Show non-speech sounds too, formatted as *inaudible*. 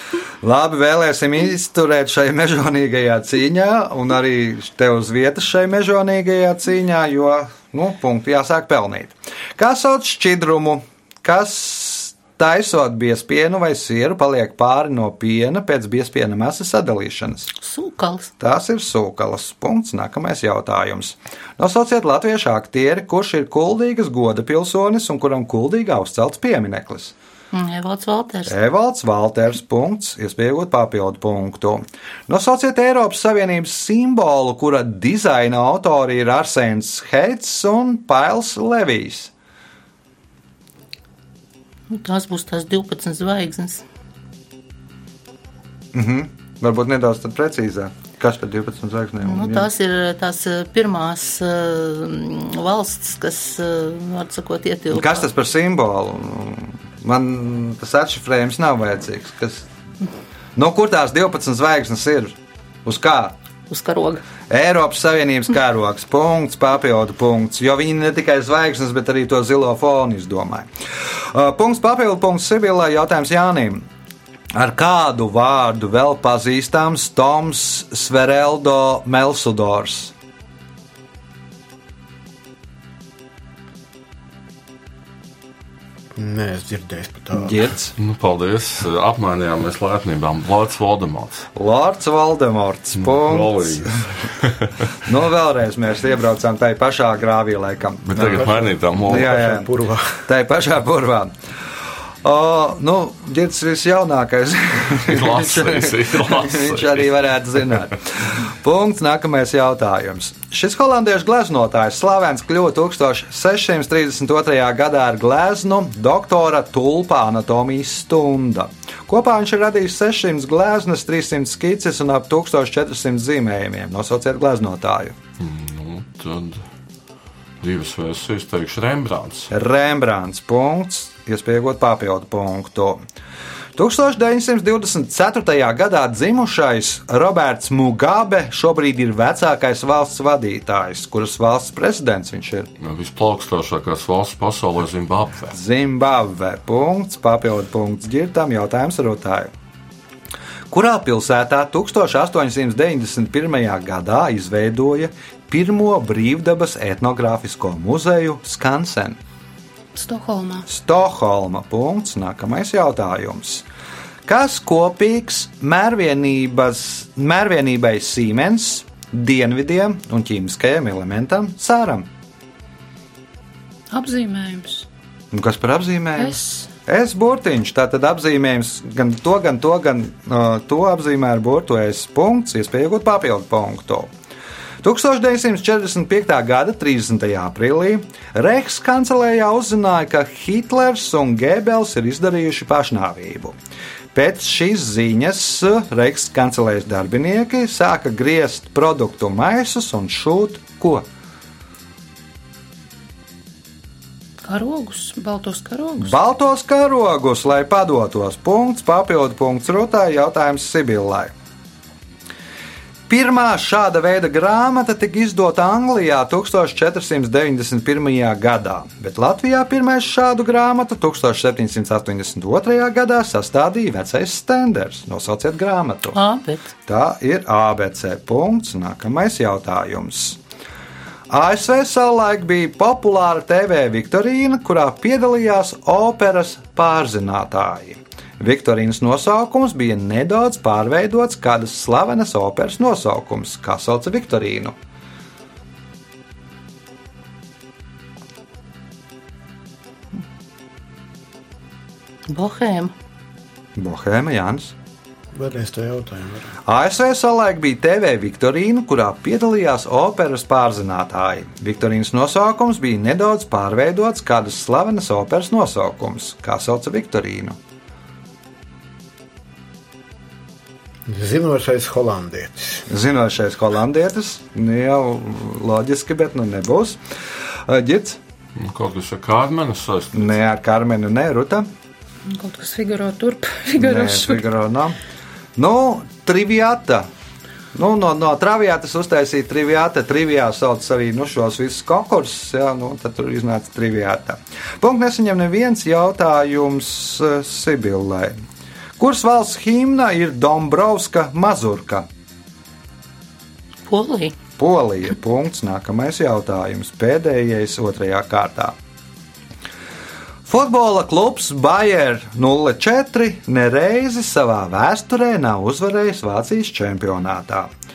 Labi, vēlēsim izturēt šai mežonīgajā cīņā, un arī te uz vietas šai mežonīgajā cīņā, jo, nu, punkti jāsāk pelnīt. Kā sauc šķidrumu, kas taisot biespienu vai sieru, paliek pāri no piena pēc biespiena masas sadalīšanas? Sūkals. Tās ir sūkalas. Punkts. Nākamais jautājums. Nosauciet latviešu aktieri, kurš ir kuldīgas goda pilsonis un kuram kuldīgā uzcelts piemineklis. Evalds Valters. Evalds Valters. Punkts, iespējot papildu punktu. Nosauciet Eiropas Savienības simbolu, kura dizaina autori ir Arsēns Heits un Pails Levijs. Nu, tās būs tās 12 zvaigznes. Varbūt nedaudz precīzāk. Kas par 12 zvaigznēm? Nu, tās ir tās eh, pirmās uh, valsts, kas, uh, var sakot, ietilpa. Kas tas par simbolu? Man tas atšifrējums nav vajadzīgs. Kas... No kur tās 12 zvaigznes ir? Uz kā? Uz karoga. Eiropas Savienības karogs, punkts, papildu punkts. Jo viņi ne tikai zvaigznes, bet arī to zilo fonu izdomāja. Uh, punkts, papildu punkts Sibilai, jautājums Jānim. Ar kādu vārdu vēl pazīstams Toms Svereldo Melsudors? Nē, es dzirdēju par tādu. Girts, Nu, paldies. Apmainījāmies laipnībām. Lords Voldemorts. Lords Voldemorts. Punkts. Rolīgs. *laughs* Nu, vēlreiz mēs iebraucām tajā pašā grāvī, laikam. Bet tagad mainītām mūziku. Jā, jā. Purvā. Tā ir pašā burvā. O, nu, Girts ir visjaunākais. *laughs* Lasījis. Viņš arī varētu zināt. Punkts. Nākamais jautājums. Šis holandiešu gleznotājs slavens kļuva 1632. gadā ar gleznu doktora tulpa anatomijas stunda. Kopā viņš ir radījis 600 gleznas, 300 skices un ap 1400 zīmējumiem. Nosauciet gleznotāju. Nu, tad divas versijas teikšu Rembrandts. Rembrandts. Punkts, iespējot papildu punktu. 1924. gadā dzimušais Roberts Mugabe šobrīd ir vecākais valsts vadītājs, kuras valsts prezidents viņš ir. Visplaukstošākās valsts pasaulē - Zimbabve. Zimbabve. Punkts, papildu punkts ģirtam, jautājums rotāju. Kurā pilsētā 1891. gadā izveidoja pirmo brīvdabas etnogrāfisko muzeju Skansen? Stokholmā. Stokholma. Punkts. Nākamais jautājums. Kas kopīgs mērvienībai Siemens, dienvidiem un ķīmiskajam elementam sāram? Apzīmējums. Un kas par apzīmējumu? Es. Es burtiņš, tātad apzīmējums gan to, gan to, gan uh, to apzīmē ar burtu es punkts, iespēja iegūt papildu punktu. 1945. gada 30. aprīlī Reichs kancelējā uzzināja, ka Hitlers un Gēbels ir izdarījuši pašnāvību. Pēc šīs ziņas Reichs kancelējas darbinieki sāka griezt produktu maisus un šūt ko? Karogus, baltos karogus. Baltos karogus, lai padotos. Punkts, papildu punkts Rūtai, jautājums Sibillai. Pirmā šāda veida grāmata tika izdota Anglijā 1491. gadā, bet Latvijā pirmais šādu grāmatu 1782. gadā sastādīja vecais Stenders. Nosauciet grāmatu. A, bet Tā ir ABC. Punkts. Nākamais jautājums. ASV savulaik bija populāra TV viktorīna, kurā piedalījās operas pārzinātāji. Viktorīnas nosaukums bija nedaudz pārveidots kādas slavenas operas nosaukums, kā sauca Viktorīnu. Bohēma. Bohēma Jānis. ASV savulaik bija TV viktorīna, kurā piedalījās operas pārzinātāji. Viktorīnas nosaukums bija nedaudz pārveidots kādas slavenas operas nosaukums, kā sauca Viktorīnu. Zinošais holandietis. Zinošais holandietis, nu jau loģiski, bet nu nebūs. Girts, Nu, Kaut kas ar kārmenu saistīts. ne ar Karmenu, ne Ruta. Kaut kas figuro turp, *laughs* figuro Nē, šur. Figaro nav. Nu, triviāta. Nu, no, no traviātas uztaisīja triviāta. Trivijā sauc arī nu, šos visus konkursus. Jā, nu, tad tur iznāca triviāta. Punkts nesaņem neviens jautājums Sibillai. Kuras valsts himna ir Dombrovska mazurka? Polija. Polija. Punkts. Nākamais jautājums. Pēdējais otrajā kārtā. Futbola klubs Bayer 04 nereizi savā vēsturē nav uzvarējis Vācijas čempionātā.